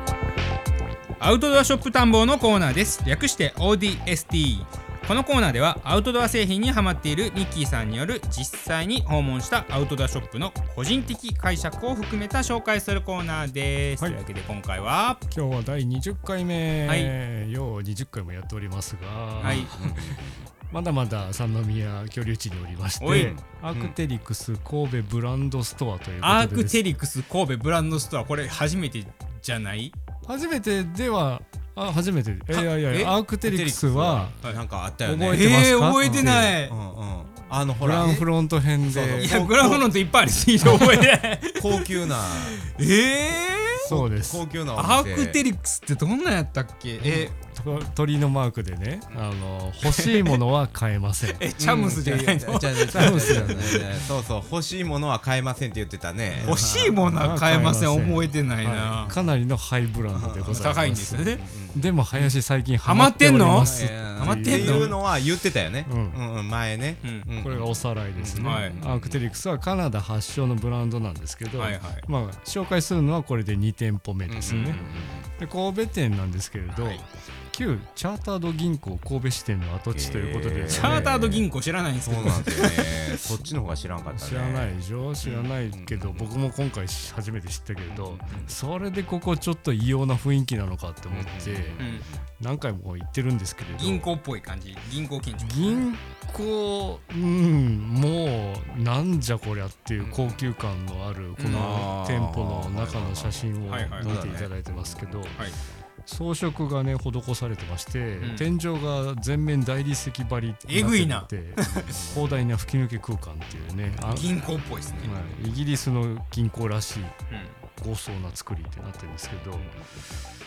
アウトドアショップ探訪のコーナーです略して ODST このコーナーではアウトドア製品にハマっているニッキーさんによる実際に訪問したアウトドアショップの個人的解釈を含めた紹介するコーナーです、はいというわけで今回は今日は第20回は目よう20回もやっておりますが、はいまだまだ三宮居留地におりましおいてアークテリクス神戸ブランドストアということでアークテリリクス神戸ブランドストアこれ初めてじゃない初めてではあ初めてえいはやいやえアークテリクスははいなんかあったよ覚ええねてますかー、覚えてないうんうんあのほグらランフロント編そうそうでいやグラフロントいっ ぱいあるし覚えてない高級なえーそうです高級なお店アークテリクスってどんなんやったっけえと鳥のマークでねあの欲しいものは買えません えチャムスじゃないの、じゃじゃじゃじゃそうそう欲しいものは買えませんって言ってたね欲しいものは買えません買えません覚えてないな、はいかなりのハイブランドでございます高いんですよねでも林最近ハハママっっててんんののえハマっっててんいうののは言ってたよねううんんうん前ねうんうんこれがおさらいですね、はいアークテリクスはカナダ発祥のブランドなんですけど、はいはいまあ、紹介するのはこれで2店舗目ですね、で神戸店なんですけれど、旧チャータード銀行神戸支店の跡地ということで、へーチャータード銀行知らないんですそうけどなんですよねそっちの方が知らんかったね知らないでしょ知らないけど、僕も今回初めて知ったけれど、それでここちょっと異様な雰囲気なのかって思って、うん何回も言ってるんですけれど銀行っぽい感じ銀行建築銀行うんもうなんじゃこりゃっていう高級感のあるこの店舗の中の写真をはいはい見ていただいてますけどはい装飾がね施されてまして、うん天井が全面大理石張りになってて広大な吹き抜け空間っていうねあ銀行っぽいですね、はいイギリスの銀行らしいうん豪壮な作りってなってるんですけど